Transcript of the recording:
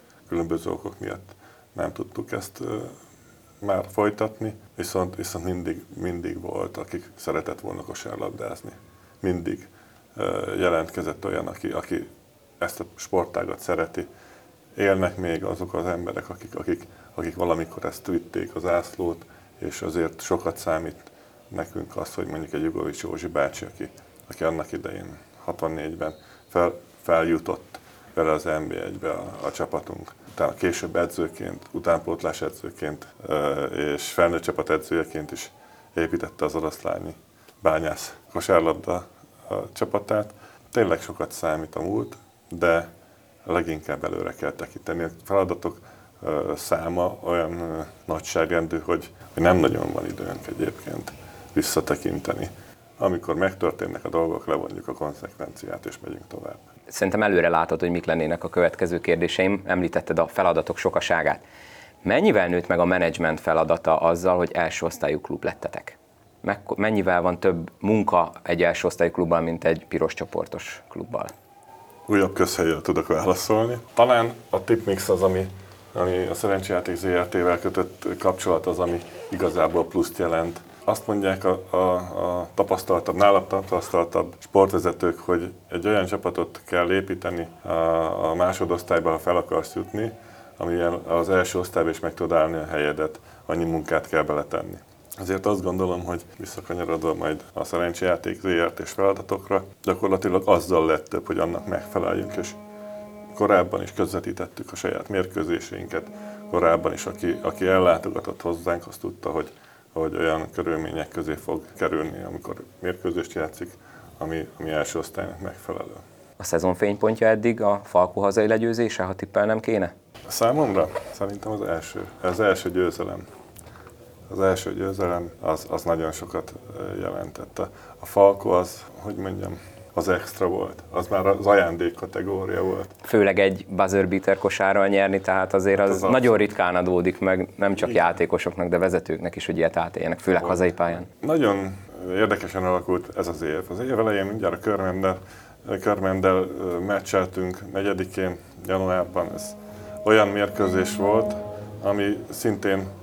különböző okok miatt nem tudtuk ezt már folytatni, viszont, viszont mindig, mindig volt, akik szeretett volna kosárlabdázni. Mindig jelentkezett olyan, aki, aki ezt a sportágat szereti. Élnek még azok az emberek, akik, akik, akik valamikor ezt vitték az ászlót, és azért sokat számít nekünk az, hogy mondjuk egy Jugovics Józsi bácsi, aki, aki annak idején 64-ben fel, feljutott vele az NB1-be a, a csapatunk. Utána később edzőként, utánpótlás edzőként és felnőtt csapat edzőjeként is építette az oroszlányi bányász kosárlabda csapatát. Tényleg sokat számít a múlt, de leginkább előre kell tekinteni. A feladatok száma olyan nagyságrendű, hogy, hogy nem nagyon van időnk egyébként visszatekinteni. Amikor megtörténnek a dolgok, levonjuk a konzekvenciát és megyünk tovább. Szerintem előre látod, hogy mik lennének a következő kérdéseim. Említetted a feladatok sokaságát. Mennyivel nőtt meg a menedzsment feladata azzal, hogy első osztályú klub lettetek? Mennyivel van több munka egy első osztályú klubban, mint egy piros csoportos klubbal? Újabb közhelyről tudok válaszolni. Talán a tipmix az, ami, ami a szerencsejáték ZRT-vel kötött kapcsolat az, ami igazából pluszt jelent azt mondják a, a, a tapasztaltabb, nálam tapasztaltabb sportvezetők, hogy egy olyan csapatot kell építeni a, a másodosztályba, ha fel akarsz jutni, amilyen az első osztályban is meg tud állni a helyedet, annyi munkát kell beletenni. Ezért azt gondolom, hogy visszakanyarodva majd a szerencsejáték ZRT és feladatokra, gyakorlatilag azzal lett több, hogy annak megfeleljünk, és korábban is közvetítettük a saját mérkőzéseinket, korábban is, aki, aki ellátogatott hozzánk, azt tudta, hogy hogy olyan körülmények közé fog kerülni, amikor mérkőzést játszik, ami, ami első osztálynak megfelelő. A szezon fénypontja eddig a Falkó hazai legyőzése, ha tippelnem kéne? Számomra szerintem az első, az első győzelem. Az első győzelem az, az nagyon sokat jelentett. A, Falko az, hogy mondjam, az extra volt. Az már az ajándék kategória volt. Főleg egy buzzer beater kosárral nyerni, tehát azért az, az nagyon ritkán adódik meg, nem csak Igen. játékosoknak, de vezetőknek is, hogy ilyet átéljenek, főleg volt. hazai pályán. Nagyon érdekesen alakult ez az év. Az év elején mindjárt a Körmendel, Körmendel meccseltünk negyedikén, januárban. Ez olyan mérkőzés volt, ami szintén